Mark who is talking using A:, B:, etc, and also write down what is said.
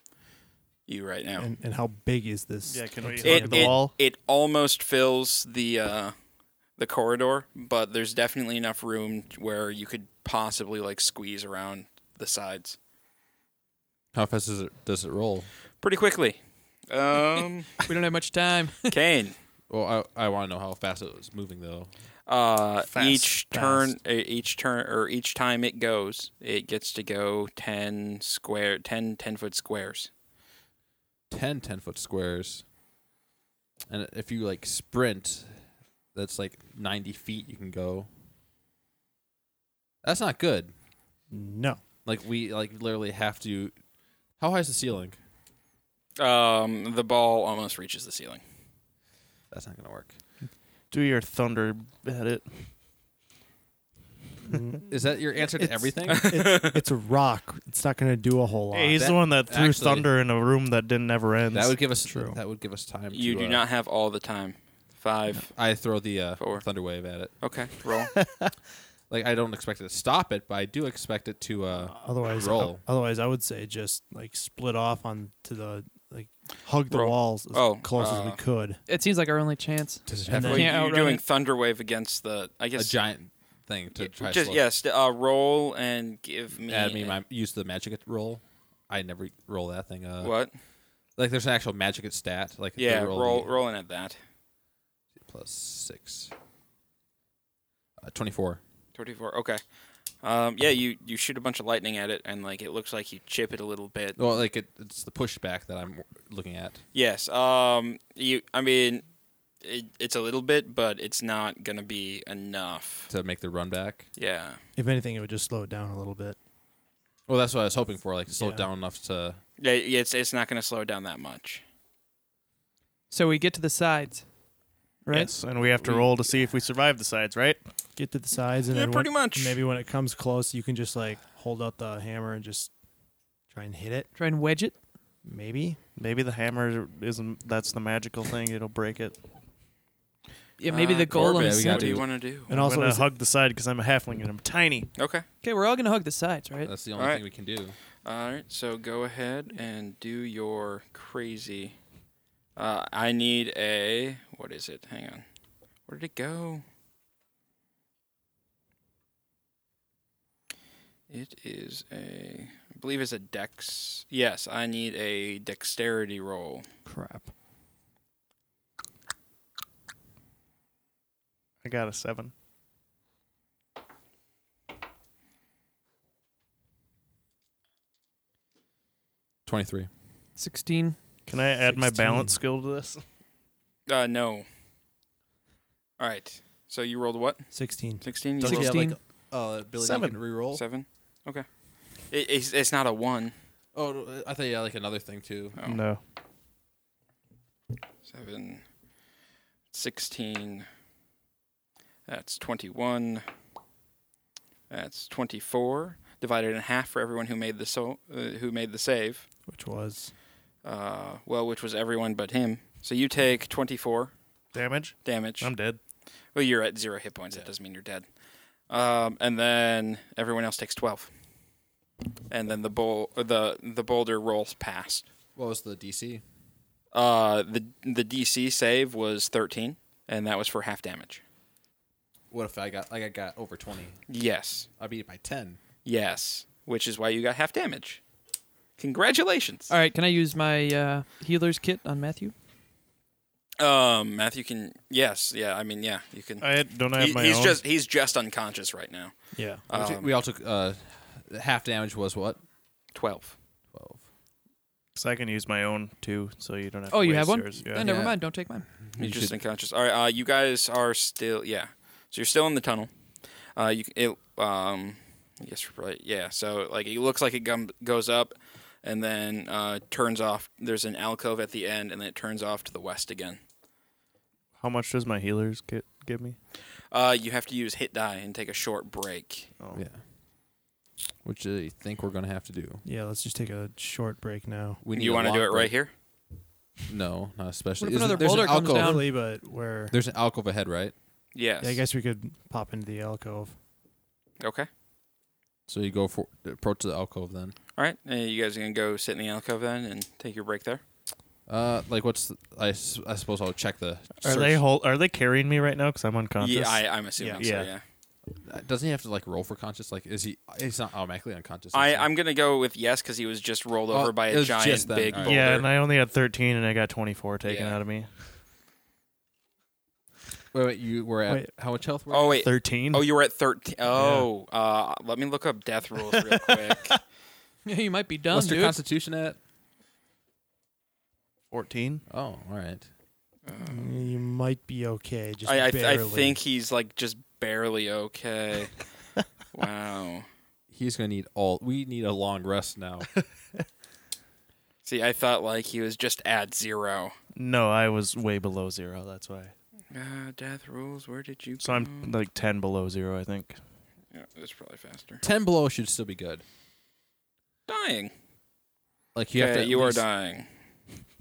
A: you right now.
B: And, and how big is this?
C: Yeah, can we
B: It-
C: look at the
A: it-
C: wall?
A: It almost fills the uh, the corridor, but there's definitely enough room where you could possibly like squeeze around the sides
D: How fast does it does it roll?
A: pretty quickly. Um,
E: We don't have much time.
A: Kane,
D: Well, I, I want to know how fast it was moving though.
A: uh,
B: Fast,
A: each turn, uh, each turn, or each time it goes, it gets to go ten square, 10, 10 foot squares.
D: 10 10 foot squares. And if you like sprint, that's like 90 feet you can go. That's not good.
B: No.
D: Like we like literally have to How high is the ceiling?
A: Um, the ball almost reaches the ceiling.
D: That's not going to work.
C: Do your thunder at it.
B: Mm,
D: Is that your answer to
B: It's-
D: everything?
B: it's, it's a rock. It's not going to do a whole lot.
C: Hey, he's
D: That-
C: the one that threw
D: actually-
C: thunder in a room that didn't ever end.
D: that would give us
B: True.
D: that would give us time
A: You
D: to,
A: do
D: uh,
A: not have all the time. Five.
D: I throw the uh,
A: Four.
D: thunder wave at it.
A: Okay, roll.
D: Like I don't expect it to stop it, but I do expect it to. Uh,
B: Otherwise, oh,
D: Roll.
B: otherwise I would say just like split off on to the like hug the
A: Roll.
B: walls as
A: Oh,
B: close as we
A: uh,
B: could.
E: It seems like our only chance.
D: does it
B: And
D: have
B: then-
A: Well,
D: to be
E: Can't
A: you're
E: outrun
A: doing
E: it.
A: Thunderwave against the. I
D: a
A: guess
D: giant thing to try? to
A: just
D: slow-
A: yes. Uh, roll and give me. uh,
D: Add me my use the magic roll. I never roll that thing. Uh,
A: what?
D: Like there's an actual magic stat. Like they
A: Yeah,
D: roll,
A: roll
D: the
A: rolling at that.
D: plus six. Uh, Twenty-four.
A: 34. Okay. Um, yeah, you, you shoot a bunch of lightning at it, and like it looks like you chip it a little bit.
D: Well, like it, it's the pushback that I'm looking at.
A: Yes. Um, you. I mean, it, it's a little bit, but it's not gonna be enough.
D: to make the run back.
A: Yeah.
B: If anything, it would just slow it down a little bit.
D: Well, that's what I was hoping for, like to slow
B: Yeah.
D: it down enough to.
A: Yeah, It's it's not gonna slow it down that much.
E: So we get to the sides, right?
C: Yes, and we have to roll to see if we survive the sides, right?
B: Get to the sides and
A: Yeah,
B: then
A: pretty
B: when-
A: much.
B: Maybe when it comes close, you can just like hold out the hammer and just try and hit it.
E: Try and wedge it.
B: Maybe
C: Maybe the hammer isn't. That's the magical thing. It'll break it.
E: Yeah, maybe
A: Uh,
E: the golem
A: Corbin,
E: is
D: Ah, we gotta
A: What
E: centered.
A: do you want to do?
B: And
C: I'm
B: also,
C: gonna
B: is it-
C: hug the side because I'm a halfling and I'm tiny.
A: Okay.
E: Okay, we're all gonna hug the sides, right?
D: That's the only
A: Alright.
D: thing we can do.
A: All right. So go ahead and do your crazy. Uh, I need a. What is it? Hang on. Where did it go? It is a. I believe it's a dex. Yes, I need a dexterity roll.
B: crap.
C: I got a seven.
D: Twenty-three.
E: Sixteen.
C: Can I add my
B: 16.
C: balance skill to this?
A: Uh, no. All right. So you rolled what?
B: 16.
A: 16? You
E: Does
A: rolled
E: he have, like, 16.
D: uh, ability
C: Seven.
D: can reroll.
A: seven? Okay. It, it's, it's not a one.
D: Oh, no, I thought yeah, like another thing too.
A: Oh.
C: No.
A: Seven, sixteen. That's 21. That's 24. Divided in half for everyone who made the so, uh, who made the save.
B: Which was
A: Uh, well, which was everyone but him. So you take 24
C: Damage?
A: damage.
C: I'm dead.
A: well, you're at zero hit points. That doesn't mean you're dead. Um, and then everyone else takes 12. And then the bowl, or the the boulder rolls past.
D: What was the DC?
A: Uh, the the DC save was 13, and that was for half damage.
D: What if I got like I got over twenty?
A: Yes.
D: I beat it by ten.
A: Yes. Which is why you got half damage. Congratulations.
E: All right, can I use my uh, healer's kit on Matthew?
A: Um, Matthew can. Yes. Yeah. I mean, yeah. You can.
C: I had- don't I have
A: He-
C: my
A: he's
C: own?
A: just he's just unconscious right now.
B: yeah.
D: Which-
A: Um,
D: we all took uh, half damage was what?
A: Twelve.
D: Twelve.
C: 'Cause I can use my own too, so you don't have.
E: Oh,
C: to
E: you
C: waste
E: have one?
C: yours.
E: No,
C: Yeah.
E: never
D: Yeah.
E: mind. Don't take mine.
A: He's
D: You
A: just
D: should-
A: unconscious. All right. Uh, you guys are still. Yeah. So you're still in the tunnel. Uh, you it um, I guess you're right. Yeah. So like it looks like it gum, goes up, and then uh turns off. There's an alcove at the end, and then it turns off to the west again.
C: How much does my healers get give me?
A: Uh, you have to use hit die and take a short break.
C: Oh.
D: Yeah. Which I think we're gonna have to do.
B: Yeah, let's just take a short break now.
D: We
A: you want to do it right
D: here?
A: here?
D: No, not especially.
E: What if another
D: Isn't- there's an
E: boulder comes
D: alcove-
E: down?
B: Really, but where
D: There's an alcove ahead, right?
A: Yes.
B: yeah, I guess we could pop into the alcove.
A: Okay.
D: So you go for approach the alcove then.
A: All right. Uh, you guys are gonna go sit in the alcove then and take your break there.
D: Uh, like what's the, I, s- I suppose I'll check the.
C: Are
D: search.
C: they hol- Are they carrying me right now? Because I'm unconscious.
A: Yeah, I, I'm assuming.
C: Yeah.
A: So,
C: Yeah.
A: yeah.
D: Uh, Doesn't he have to like roll for conscious? Like is he? He's not automatically unconscious. is
A: I
D: he?
A: I'm gonna go with yes because he was just rolled
D: Oh,
A: over by
D: it
A: a
D: was just
A: giant
D: then.
A: big
D: All right.
A: boulder.
C: Yeah, and I only had 13 and I got 24 taken
A: Yeah.
C: out of me.
D: Wait, wait, you were at
B: Wait.
D: how much health? Were you?
A: oh wait.
C: 13?
A: Oh, you were at thirteen. Oh, uh, let me look up death rules real quick.
E: Yeah, you might be done,
D: What's
E: dude.
D: your constitution at?
C: 14?
D: Oh, all right. Mm.
B: You might be okay. Just
A: I I, th- I
B: barely.
A: think he's like just barely okay. wow.
D: He's gonna need all. We need a long rest now.
A: See, I thought like he was just at zero.
C: No, I was way below zero. That's why.
A: Uh, death rules. Where did you?
C: So I'm
A: go?
C: like 10 below zero, I think.
A: Yeah, that's probably faster.
D: Ten below should still be good.
A: Dying.
D: Like you
A: Yeah,
D: have to. at
A: you are
D: least-
A: dying.